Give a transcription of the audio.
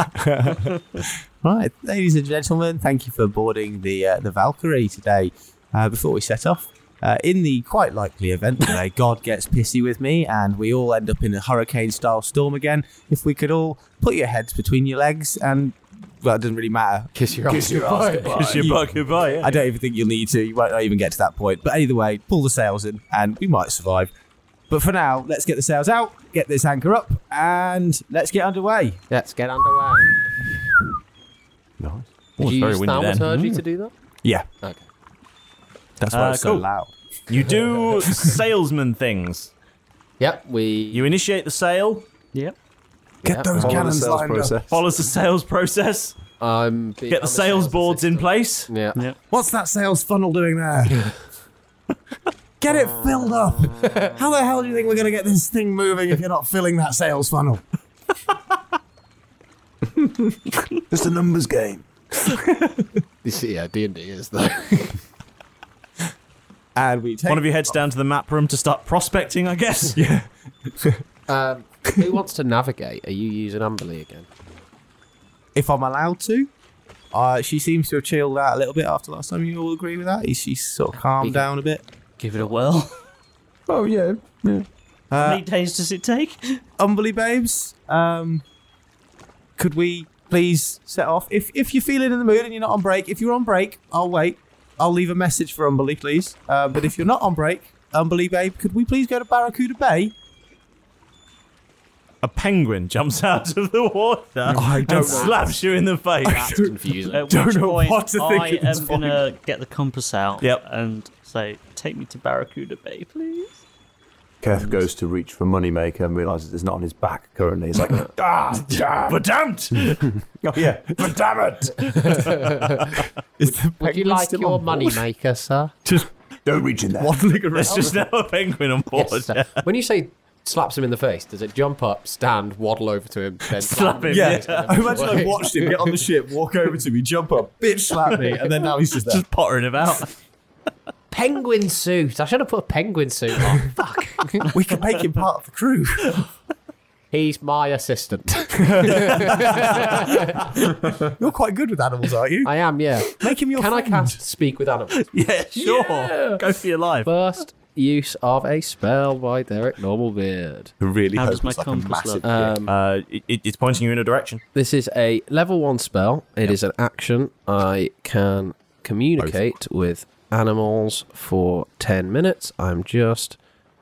Right, ladies and gentlemen, thank you for boarding the uh, the Valkyrie today. Uh, before we set off, uh, in the quite likely event that a god gets pissy with me and we all end up in a hurricane-style storm again, if we could all put your heads between your legs and well, it doesn't really matter. Kiss your ass goodbye. Kiss your butt goodbye, yeah. I don't even think you'll need to. You won't even get to that point. But either way, pull the sails in and we might survive. But for now, let's get the sails out, get this anchor up, and let's get underway. Let's get underway. Nice. Did you use thaumaturgy to do that? Yeah. Okay. That's why it's so loud. You do salesman things. Yep, we. You initiate the sale. Yep. Get those Follow the cannons sales lined up. process. Follows the sales process. Um, Get the sales boards in place. Yeah. What's that sales funnel doing there? get it filled up. How the hell do you think we're going to get this thing moving if you're not filling that sales funnel? It's a numbers game. You see, yeah, D and D is though. and we One of you heads down to the map room to start prospecting, I guess. yeah. Um, who wants to navigate? Are you using Amberley again? If I'm allowed to. Uh, she seems to have chilled out a little bit after last time. You all agree with that? Is she sort of calmed down a bit? Give it a whirl. Oh, yeah. yeah. How many days does it take? Humbly babes, um, could we please set off? If if you're feeling in the mood and you're not on break, if you're on break, I'll wait. I'll leave a message for Umberly, please. Uh, but if you're not on break, Umberly babe, could we please go to Barracuda Bay? A penguin jumps out of the water I don't know. and slaps you in the face. That's confusing. At which point, I am gonna get the compass out. Yep. And say, take me to Barracuda Bay, please. Keth goes to reach for Moneymaker and realizes it's not on his back currently. He's like, ah, damn. Verdammt! oh, yeah. Verdammt! Would you like your money maker, sir? Just don't reach in there. There's just now a penguin on board. Yes, sir. When you say slaps him in the face, does it jump up, stand, waddle over to him, then Slap him, in the yeah. face, and I then imagine I away? watched him get on the ship, walk over to me, jump up, bitch slap me, and then now he's just there. Just pottering about. penguin suit. I should have put a penguin suit on. Fuck. we can make him part of the crew. He's my assistant. You're quite good with animals, aren't you? I am, yeah. Make him your Can I cast speak with animals? Yeah, sure. Go for your life. First use of a spell by Derek Normal Beard. Really How does my compass look? Um, uh, it, it's pointing you in a direction. This is a level one spell. It is an action. I can communicate with animals for 10 minutes. I'm just